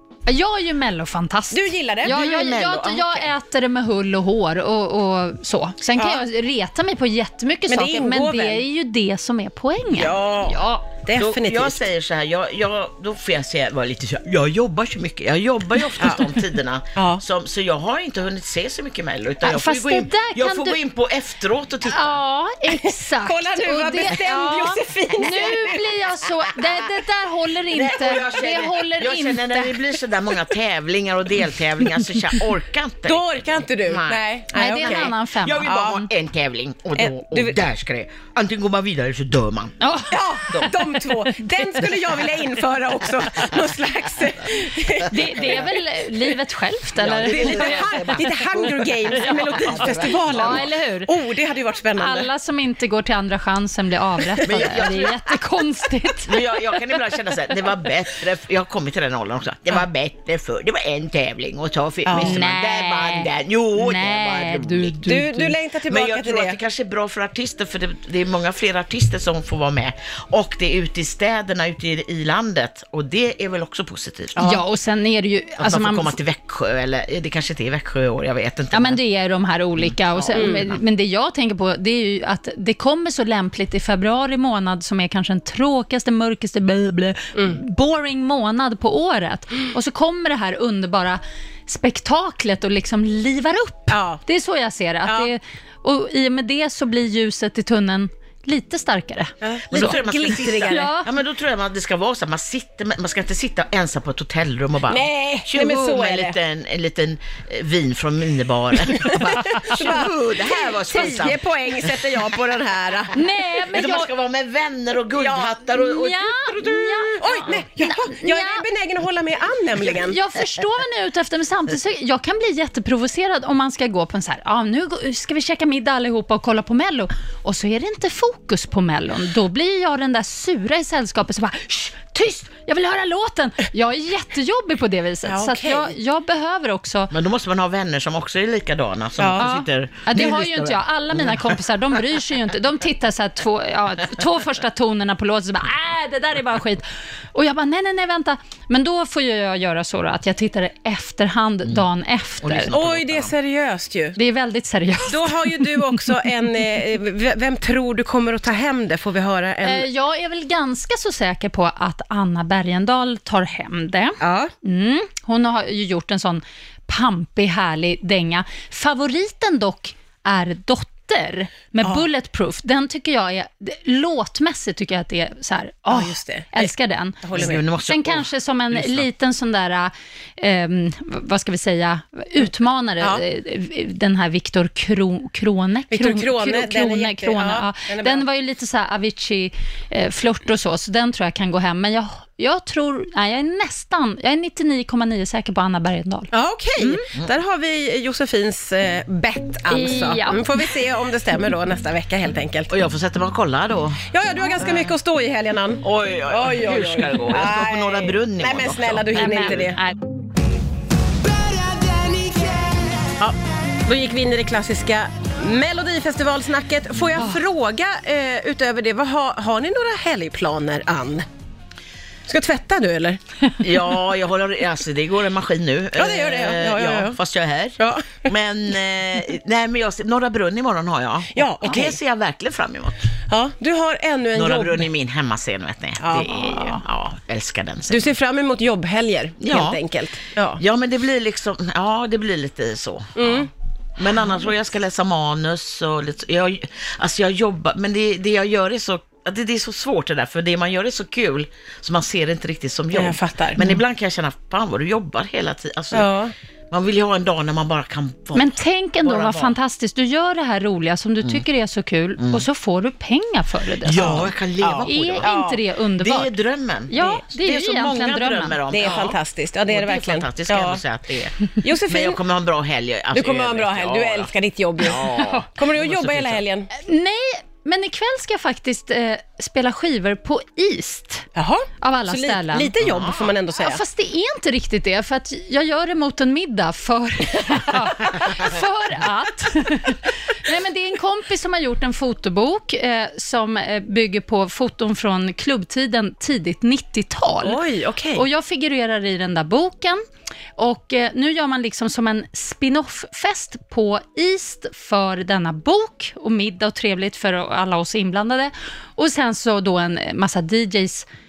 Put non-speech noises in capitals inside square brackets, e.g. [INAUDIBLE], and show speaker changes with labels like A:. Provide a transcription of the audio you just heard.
A: Jag är ju mellofantast.
B: Du gillar det?
A: Ja,
B: Du är
A: jag,
B: mello.
A: jag, jag äter det med hull och hår och, och så. Sen kan
B: Ja.
A: jag reta mig på jättemycket
B: Men det
A: saker,
B: ingår
A: men det
B: väl?
A: är ju det som är poängen.
B: Ja.
A: ja.
B: Definitivt.
C: Då, jag säger så här, jag, jag, då får jag säga, vara lite, så- jag jobbar så mycket, jag
B: [LAUGHS]
C: jobbar ju oftast de tiderna,
B: Ja. Ah,
C: som, så jag har inte hunnit se så mycket Mello, utan
A: Ja,
C: jag får, ju
A: fast
C: gå
A: det
C: in,
A: där
C: jag
A: kan
C: får
A: du-
C: gå in på efteråt och titta.
A: Ja, exakt.
B: Kolla nu
A: Och
B: vad bestämd Josefin
A: Nu blir jag så... Det, det där håller inte.
C: Nej, och jag känner,
A: det håller
C: jag
A: inte.
C: känner när det blir så där många tävlingar och deltävlingar så jag orkar inte.
B: Då orkar inte du. Nej,
C: Nej.
A: Nej, det är
B: okej.
A: en annan femma.
C: jag vill bara
A: Ja. Eh,
C: ha en tävling och,
B: En-
C: då, och
B: du-
C: där ska det, antingen går man vidare så dör man.
A: Ja.
B: Ja, de två. Den skulle jag vilja införa också. Någon slags...
A: Det, det är väl livet självt,
C: Ja,
A: eller?
C: det
B: Det är lite, hu- lite Hunger Games i Melodifestivalen.
A: Ja, eller hur?
B: Oh, det hade ju varit spännande.
A: Alla som inte går till andra chansen blir
C: Men
A: avrättade.
C: jag- jag-
A: Det är jättekonstigt.
C: Men jag, jag kan ibland känna så här, det var bättre, f- jag har kommit till den åldern också, det var bättre förr, det var en tävling och så fick missade man, där vann den, jo
A: Nej,
C: det var
A: du,
C: roligt.
A: du,
B: Du, du längtar
C: Men
B: tillbaka
C: jag
B: till
C: tror att det
B: det.
C: kanske är bra för artister, för det, det är många fler artister som får vara med. Och det är ut i städerna ute i, i landet och det är väl också positivt.
A: Ja, och sen är det ju... alltså
C: Att man får komma till Växjö eller eh, det kanske inte är Växjö i år, jag vet inte.
A: Ja, men det är de här olika. Och sen,
C: Mm.
A: men, men det jag tänker på, det är ju att det kommer så lämpligt i februari månad, som är kanske den tråkigaste, mörkaste, blä, blä,
C: Mm.
A: boring månad på året. Och så kommer det här underbara spektaklet och liksom livar upp.
B: Ja.
A: Det är så jag ser det. Att
B: Ja.
A: det och i och med det så blir ljuset i tunneln lite starkare.
C: Men då tror jag man ska
B: glittrigare.
C: sitta-
A: Ja.
C: Ja, men då tror jag man, det ska vara så att man sitter, med- man ska inte sitta ensam på ett hotellrum och bara
B: Nej,
C: "Tjoho",
B: nej, men så
C: med
B: är
C: en
B: det.
C: liten, en liten eh, vin från minibaren. Och bara, "Tjoho, det här var smittsamt.
B: 10 poäng sätter jag på den här.
A: Nej, men
C: Men
A: jag...
C: man ska vara med vänner och guldhattar och, och
A: Ja, ja.
B: Oj, nej, jag, jag är benägen att hålla med Ann nämligen.
A: Jag förstår vad ni är ute efter, men samtidigt så jag kan bli jätteprovocerad om man ska gå på en så här, ja ah, nu gå- ska vi käka middag allihopa och kolla på Mello, och så är det inte fokus på Mellon. Då blir jag den där sura i sällskapet som bara, "Shh, tyst, jag vill höra låten. Jag är jättejobbig på det viset,
B: Ja,
A: så att
B: okej.
A: jag, jag behöver också
C: Men då måste man ha vänner som också är likadana som
B: Ja.
C: också sitter...
A: Ah. Ja, det har ju inte jag. Alla
C: Mm.
A: mina kompisar, de bryr sig ju inte. De tittar så här två, ja, två första tonerna på låten och så bara, äh, det där är bara skit. Och jag bara, nej, nej, nej, vänta. Men då får ju jag göra så då, att jag tittar i efterhand dagen
C: Mm. Och
A: efter.
C: lyssnar.
B: Oj, det är seriöst ju.
A: Det är väldigt seriöst.
B: Då har ju du också en, eh, v- vem tror du kommer att ta hem det? Får vi höra
A: Eh,
B: en?
A: Jag är väl ganska så säker på att Anna Bergendahl tar hem det.
B: Ja.
A: Mm. Hon har ju gjort en sån pampig, härlig dänga. Favoriten dock är Dotter med Bulletproof. Den tycker jag är, det- låtmässigt tycker jag att det är så här,
B: Ja,
A: åh,
B: just det.
A: älskar den.
B: håller
C: Nu
B: med.
C: måste
A: Sen
C: jag-
A: kanske som en
C: lyssna.
A: liten sån där, ehm, v- vad ska vi säga, utmanare,
B: Ja.
A: eh, den här Viktor Kro, Krone.
B: Viktor
A: Kron-
B: Krone,
A: Kro-
B: den är jätte- ja,
A: Krone,
B: den
A: ja.
B: är
A: Den
B: bra.
A: var ju lite så här Avicii-flört och så, så den tror jag kan gå hem. Men jag, jag tror, nej jag är nästan, jag är 99,9 säker på Anna Bergendahl.
B: Ja, okej.
A: Mm.
C: Mm.
B: Där har vi Josefins eh, bett alltså.
A: Ja.
B: Mm, Får vi se om det stämmer då nästa vecka helt enkelt.
C: Och jag får sätta mig och kolla då.
B: Ja, ja, du har ganska mycket att stå i helgen Ann.
C: Oj, oj,
B: Oj, oj,
C: Hur ska det gå? Jag ska på
B: Nej.
C: Norra Brunn
B: Nej
C: imorgon
B: men
C: också.
B: snälla, du hinner
A: Nej,
B: inte
A: men-
B: det.
A: nej.
B: Då gick vi in i det klassiska Melodifestivalsnacket. Får jag fråga eh, utöver det, vad har, har ni några helgplaner Ann? Ska tvätta nu eller?
C: Ja, jag håller, alltså det går en maskin nu.
B: Ja, det gör det, ja. Ja, ja,
C: Eh,
B: ja.
C: Fast jag är här.
B: Ja.
C: Men, eh, nej men jag, ser- Norra Brunn imorgon har jag.
B: Ja,
C: Och
B: okej.
C: Det ser jag verkligen fram emot.
B: Ja, du har ännu en
C: Norra
B: jobb.
C: Brunn är min hemmascen vet ni.
B: Ja.
C: Det är ju, ja, jag älskar den.
B: Du ser fram emot jobbhelger
C: Ja.
B: helt enkelt. Ja.
C: Ja, men det blir liksom, ja det blir lite så.
B: Mm.
C: Ja. Men annars så jag ska läsa manus och lite, jag, alltså jag jobbar, men det, det jag gör är så, det, det är så svårt det där, för det man gör är så kul, så man ser det inte riktigt som jobb.
B: jag fattar. Mm.
C: Men ibland kan jag känna, fan vad du jobbar hela tiden. Alltså,
B: Ja.
C: Man vill ju ha en dag när man bara kan vara.
A: Men tänk ändå
C: Bara
A: vad
C: barn.
A: fantastiskt, du gör det här roliga som du tycker är så kul och så får du pengar för det.
C: Mm. ja, jag kan leva på det.
A: Är inte det
C: Det
A: underbart?
C: är drömmen.
A: Ja, det är ju
C: så
A: egentligen
C: många
A: drömmen.
C: drömmer om.
B: Det är
C: Ja.
B: fantastiskt. Ja, det är
C: Och
B: det verkligen.
C: Det är fantastiskt, kan
B: Ja.
C: jag ändå säga
B: [LAUGHS]
C: att det är.
B: Josefin,
C: Men jag kommer ha en bra helg. alltså,
B: du kommer ha en
C: i
B: bra
C: övrigt.
B: helg. Du
C: Ja, ja.
B: älskar ditt jobb ju.
C: Ja.
B: Kommer du att
C: Det måste
B: jobba hela
C: fixa.
B: helgen?
A: Nej, men ikväll ska jag faktiskt eh, spela skivor på East.
B: Jaha.
A: Av alla
B: Så li-
A: ställen.
B: lite jobb får man ändå säga.
A: Ja, fast det är inte riktigt det, för att jag gör det mot en middag för, [LAUGHS] för att... [LAUGHS] Nej, men det är en kompis som har gjort en fotobok eh, som eh, bygger på foton från klubbtiden tidigt 90-tal.
B: Oj, okej.
A: Och jag figurerar i den där boken. Och eh, nu gör man liksom som en spin-off-fest på East för denna bok och middag och trevligt för alla oss inblandade. Och sen så då en massa DJs